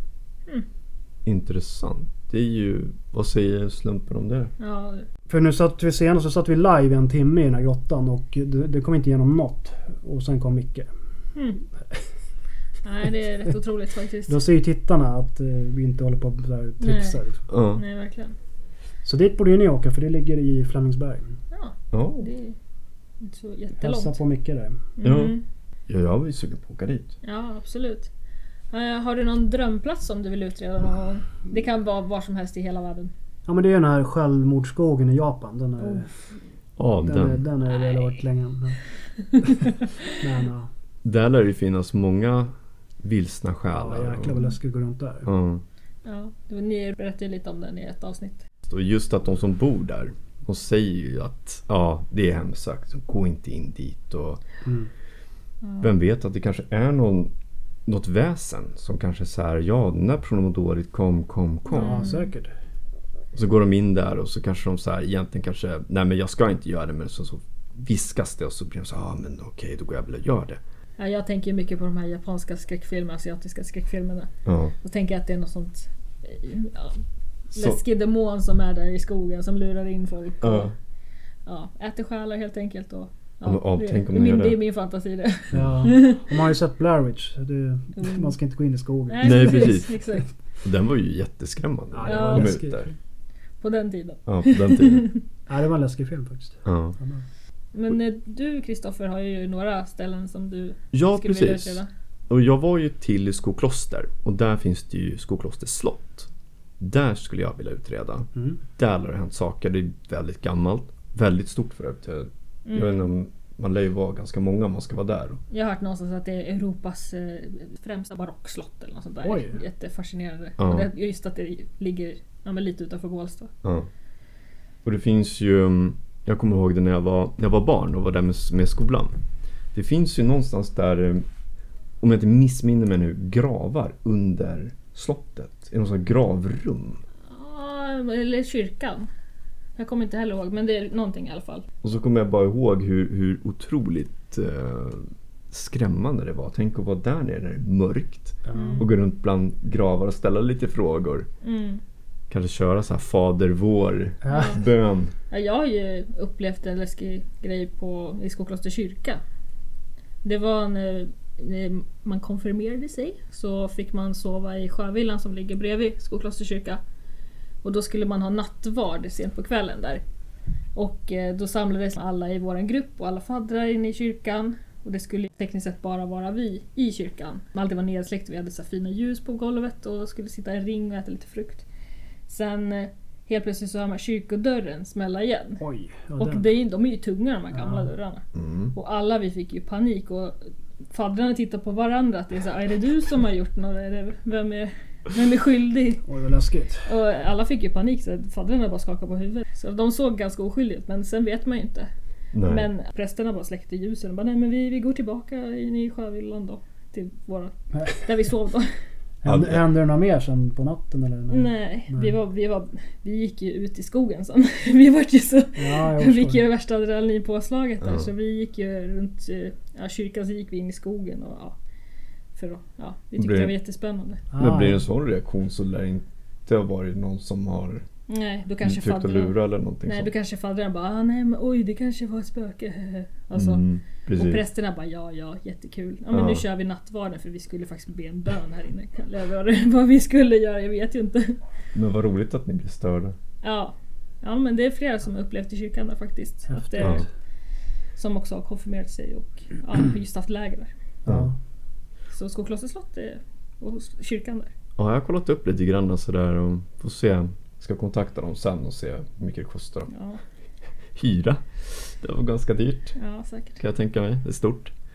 Intressant. Det är ju... Vad säger slumpen om det? ja. För nu satt vi senast så satt vi live en timme i den här grottan och det, det kom inte igenom något. Och sen kom Micke. Mm. Nej, det är rätt otroligt faktiskt. Då ser ju tittarna att eh, vi inte håller på och trixar. liksom. Ja. Nej, verkligen. Så dit borde ju ni åka för det ligger i Flemingsberg. Ja, Ja. det är inte så Hälsa jättelångt. på Micke där. Mm. ja. Jag var ju sugen på att åka dit. Ja, absolut. Eh, har du någon drömplats som du vill utreda någon? Det kan vara var som helst i hela världen. Ja men det är den här självmordsskogen i Japan. Den är, Oh. Ja, den, är, den. den är väl varit länge. Men ja, Där lär det finns många vilsna själar. ja jäklar vad läskigt att gå runt där. Ja. Ja, ni berättade ju lite om den i ett avsnitt. Och just att de som bor där. De säger ju att ja, det är hemsökt. Gå inte in dit. Och Mm. vem vet att det kanske är någon, något väsen som kanske säger ja, den där personen mår dåligt. Kom, kom, kom. Ja säkert. Och så går de in där och så kanske de så här egentligen kanske, nej men jag ska inte göra det men så, så viskas det och så blir de så ja ah, men okej då går jag väl och gör det. Ja, jag tänker mycket på de här japanska skräckfilmerna, asiatiska skräckfilmerna. Ja. Då tänker jag att det är något sånt eh, ja, läskig demon som är där i skogen som lurar in folk. Och, Ja. ja, äter själar helt enkelt. Och, Ja, ja, det, tänk om det, min, det. det är min fantasi det. Ja. Man har ju sett Blair Witch. Det, man ska inte gå in i skogen. Nej, precis. Exakt. Och Den var ju jätteskrämmande. Ja, läskigt. ut där. På den tiden. Ja, på den tiden. Ja, det var en läskig film faktiskt. Ja, Ja, men- eh, du Kristoffer har ju några ställen som du ja skulle vilja precis. utreda. Och jag var ju till Skokloster och där finns det ju Skoklosters slott. Där skulle jag vilja utreda. Mm. Där har det hänt saker. Det är väldigt gammalt. Väldigt stort för övrigt. Jag, jag vet inte om man lär ju vara ganska många om man ska vara där. Jag har hört någonstans att det är Europas eh, främsta barockslott eller något sånt där. Oj. Jättefascinerande. Ja. Och det, just att det ligger ja, men lite utanför Bålsta. Ja. Och det finns ju, mm, jag kommer ihåg det när jag var, när jag var barn och var där med, med skolan. Det finns ju någonstans där, eh, om jag inte missminner mig nu, gravar under slottet. I något sånt här gravrum. Ja, eller kyrkan. Jag kommer inte heller ihåg, men det är någonting i alla fall. Och så kommer jag bara ihåg hur, hur otroligt eh, skrämmande det var. Tänk att vara där nere när det är mörkt. Och gå runt bland gravar och ställa lite frågor. Mm. Kanske köra så här Fader vår Ja. bön. Ja, jag har ju upplevt en läskig grej på, i Skokloster kyrka. Det var när man konfirmerade sig så fick man sova i sjövillan som ligger bredvid Skokloster kyrka. Och då skulle man ha nattvard sent på kvällen där. Och eh, då samlades alla i vår grupp och alla faddrar inne i kyrkan. Och det skulle tekniskt sett bara vara vi i kyrkan. Allt var nedsläckt, vi hade så fina ljus på golvet och skulle sitta i en ring och äta lite frukt. Sen eh, helt plötsligt så hör man kyrkodörren smälla igen. Oj. Och den. det är, de är ju tunga de här gamla Ja. dörrarna. Mm. Och alla vi fick ju panik och faddrarna tittar på varandra. Att det är, så, här, är det du som har gjort något? Är det, vem, är, vem är skyldig? Oj, vad läskigt. Och alla fick ju panik så faddrarna bara skakade på huvudet. Så de såg ganska oskyldiga ut men sen vet man ju inte. Nej. Men prästerna bara släckte ljusen och bara nej men vi, vi går tillbaka in i sjövillan då. Till våra, där vi sov då. Hände, hände det något mer sen på natten eller? Nej, Vi, Nej. var, vi, var, vi gick ju ut i skogen sen. Vi var ju så... Ja, Vi fick ju värsta adrenalinpåslaget där Ja. så vi gick ju runt ja, kyrkan så gick vi in i skogen och ja. För ja, vi tyckte Blir- det var jättespännande. Men Ah, blir det en sån reaktion så lär det inte ha varit någon som har Nej, då kanske faddrarna... lura eller någonting Nej, då sånt. kanske faddrarna bara ah, nej men oj det kanske var ett spöke. Alltså, Mm, och prästerna bara ja ja jättekul. Ja men Ja. nu kör vi nattvarden för vi skulle faktiskt be en bön här inne. Eller vad, vi skulle göra, jag vet ju inte. Men vad roligt att ni blir störda. Ja. Ja men det är flera som har upplevt i kyrkan där faktiskt. Att det, Ja. Som också har konfirmerat sig och ja, just haft läger där. Ja. Så Skokloster slott är, och kyrkan där. Ja, jag har kollat upp lite grann sådär och får se. Ska kontakta dem sen och se hur mycket det kostar att Ja, hyra. Det var ganska dyrt ja säkert. kan jag tänka mig. Det är stort.